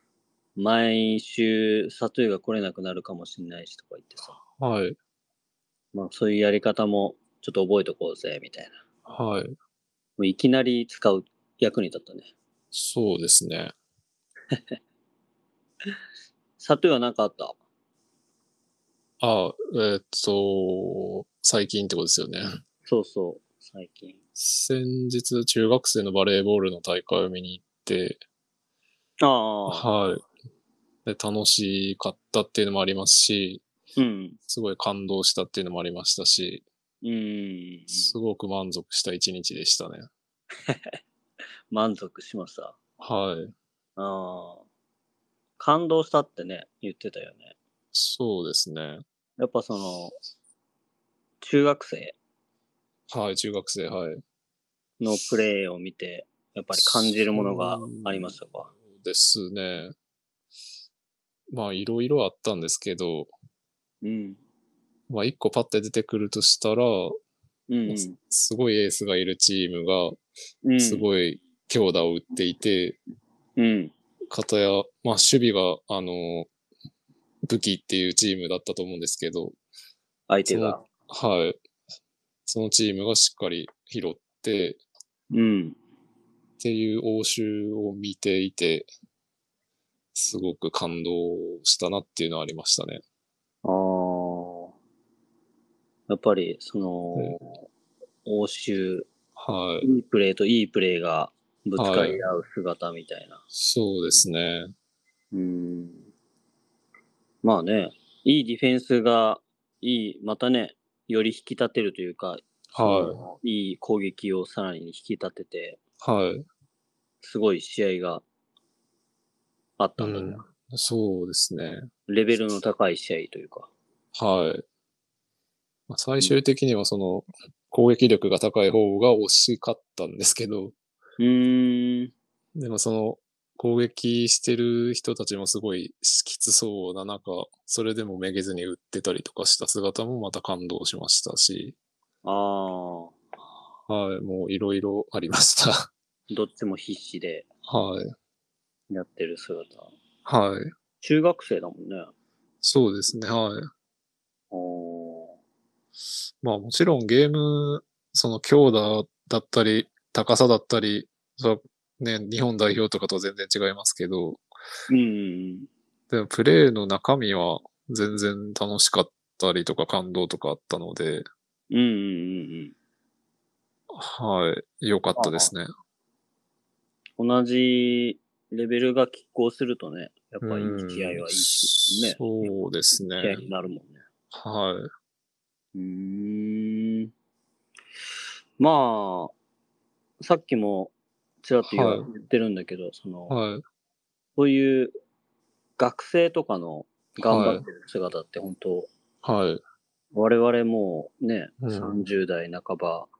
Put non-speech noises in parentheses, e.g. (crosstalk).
毎週、サトゥーが来れなくなるかもしれないしとか言ってさ、はい。まあそういうやり方もちょっと覚えとこうぜ、みたいな。はい。もういきなり使う役に立ったね。そうですね。サトゥーはなんかあったあ、えーっと、最近ってことですよね。そうそう、最近。先日、中学生のバレーボールの大会を見に行って、ああ、はい。で、楽しかったっていうのもありますし、うん。すごい感動したっていうのもありましたし、うん。すごく満足した一日でしたね。満足しました。はい。ああ。感動したってね、言ってたよね。そうですね。やっぱその、中学生はい、中学生、はい。のプレーを見て、やっぱり感じるものがありましたか。ですね。まあ、いろいろあったんですけど、うん。まあ、一個パッて出てくるとしたら、うん。すごいエースがいるチームが、うん。すい。ごい強打を打っていて、うん。片や、まあ、守備が、あの、武器っていうチームだったと思うんですけど、相手が。はい。そのチームがしっかり拾って、うん。っていう応酬を見ていて、すごく感動したなっていうのはありましたね。ああ。やっぱり、その、欧州、はい。いいプレーといいプレーがぶつかり合う姿みたいな。そうですね。うん。まあね、いいディフェンスが、いい、またね、より引き立てるというか、。はいいい攻撃をさらに引き立てて、い。はい。すごい試合があったうんだんな。。そうですね。レベルの高い試合というか。はい。まあ最終的にはその攻撃力が高い方が惜しかったんですけど、うーん。でもその攻撃してる人たちもすごいきつそうな中、それでもめげずに打ってたりとかした姿もまた感動しましたし、ああ。はい、もういろいろありました。 (laughs) どっちも必死ではい。やってる姿。はい。中学生だもんね。そうですね、はい。おまあもちろんゲーム、その強打だったり、高さだったり、それはね、日本代表とかとは全然違いますけど、ーうん。でもプレイの中身は全然楽しかったりとか感動とかあったので、うんうんうんはい、良かったですね。うん。同じレベルが拮抗するとね、やっぱりうん試合はいいし、ね。そうです試合ね。になるもんね。はい。うーん。まあ、さっきもちらっと言わはい言ってるんだけど、その、はい。そういう学生とかの頑張ってる姿って本当、はい。我々もうね、うん30代半ば、